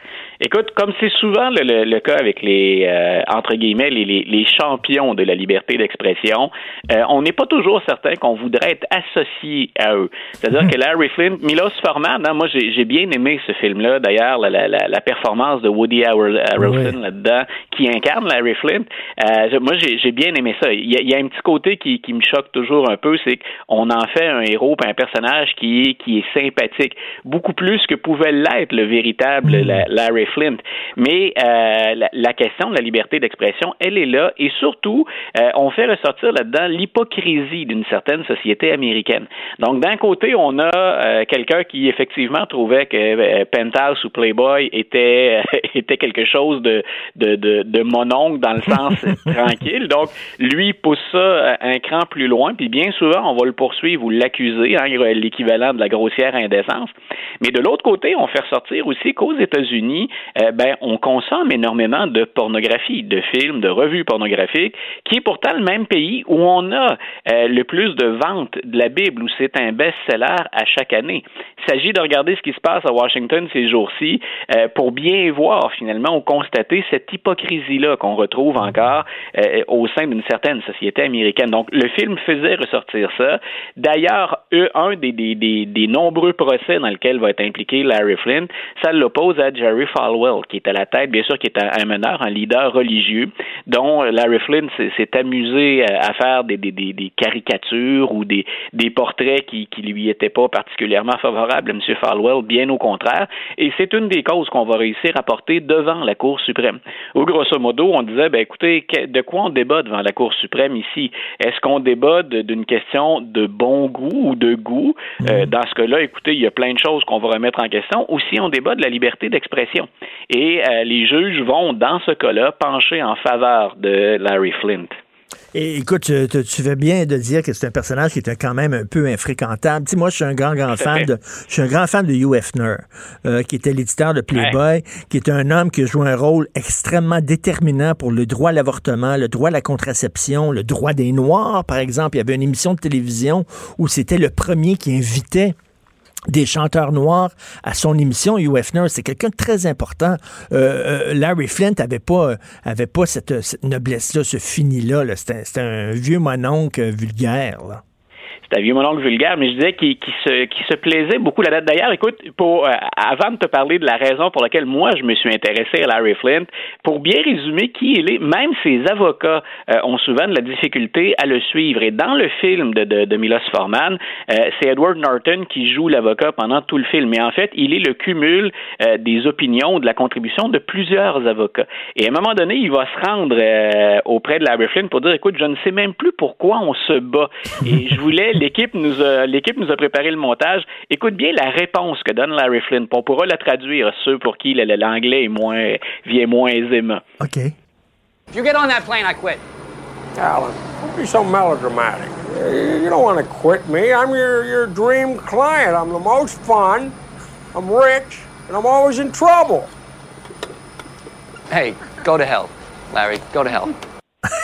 Écoute, comme c'est souvent le, le, le, cas avec les euh, entre guillemets les, les, les, champions de la liberté d'expression, euh, on n'est pas toujours certain qu'on voudrait être associé à eux. C'est-à-dire que Larry Flint, Milos Forman, hein, moi j'ai bien aimé ce film-là. D'ailleurs, la, la, la, performance de Woody Harrelson là-dedans, qui incarne Larry Flint, euh, moi j'ai bien aimé ça. Il y, a, il y, a, un petit côté qui, qui me choque toujours un peu, c'est qu'on en fait un héros, un personnage qui qui est sympathique, beaucoup plus que pouvait l'être le véritable Larry Flint. Mais euh, la, la, question de la liberté d'expression, elle est là et surtout, euh, on fait ressortir là-dedans l'hypocrisie d'une certaine société américaine. Donc, d'un côté, on a euh, quelqu'un qui effectivement trouvait que euh, Penthouse ou Playboy était était quelque chose de de, de, de mononcle dans le sens tranquille. Donc, lui pousse ça un cran plus loin, puis bien souvent, on va le poursuivre ou l'accuser, hein, l'équivalent de la grossière indécence. Mais de l'autre côté, on fait ressortir aussi qu'aux États-Unis, euh, ben, on consomme énormément de pornographie, de films, de revues pornographiques, qui est pourtant le même pays où on a euh, le plus de ventes de la Bible, où c'est un best-seller à chaque année. Il s'agit de regarder ce qui se passe à Washington ces jours-ci euh, pour bien voir finalement ou constater cette hypocrisie-là qu'on retrouve encore au sein d'une certaine société américaine. Donc, le film faisait ressortir ça. D'ailleurs, un des, des, des, des nombreux procès dans lesquels va être impliqué Larry Flynn, ça l'oppose à Jerry Falwell, qui est à la tête, bien sûr, qui est un, meneur, un leader religieux, dont Larry Flynn s'est amusé à faire des, des, des, caricatures ou des, des portraits qui, qui lui étaient pas particulièrement favorables à M. Falwell, bien au contraire. Et c'est une des causes qu'on va réussir à porter devant la Cour suprême. Au grosso modo, on disait, ben écoutez, de quoi on débat devant la Cour suprême ici? Est-ce qu'on débat d'une question de bon goût ou de goût? Euh, dans ce cas-là, écoutez, il y a plein de choses qu'on va remettre en question. Aussi, on débat de la liberté d'expression. Et euh, les juges vont, dans ce cas-là, pencher en faveur de Larry Flint. Et écoute, tu, tu, fais bien de dire que c'est un personnage qui était quand même un peu infréquentable. Tu moi, je suis un grand, grand fan de, je suis un grand fan de Hugh Hefner, euh, qui était l'éditeur de Playboy, qui était un homme qui joue un rôle extrêmement déterminant pour le droit à l'avortement, le droit à la contraception, le droit des Noirs, par exemple. Il y avait une émission de télévision où c'était le premier qui invitait des chanteurs noirs à son émission Hugh. C'est quelqu'un de très important. Euh, euh, Larry Flint avait pas avait pas cette, noblesse-là, ce fini-là. -là, C'était un vieux mononcle vulgaire. C'est un vieux mononcle vulgaire, mais je disais qu'il se, qui se plaisait beaucoup la date. D'ailleurs, écoute, pour euh, avant de te parler de la raison pour laquelle moi je me suis intéressé à Larry Flint, pour bien résumer qui il est, même ses avocats euh, ont souvent de la difficulté à le suivre. Et dans le film de, de, de Milos Forman, euh, c'est Edward Norton qui joue l'avocat pendant tout le film. Mais en fait, il est le cumul des opinions, de la contribution de plusieurs avocats. Et à un moment donné, il va se rendre auprès de Larry Flint pour dire, écoute, je ne sais même plus pourquoi on se bat. Et je voulais l'équipe nous a l'équipe nous a préparé le montage. Écoute bien la réponse que donne Larry Flynn. On pourra la traduire à ceux pour qui l'anglais est moins vient moins aisément. OK. If you get on that plane, I quit. Alan, don't be so melodramatic. You don't want to quit me. I'm your, your dream client. I'm the most fun. I'm rich, and I'm always in trouble. Hey, go to hell, Larry. Go to hell.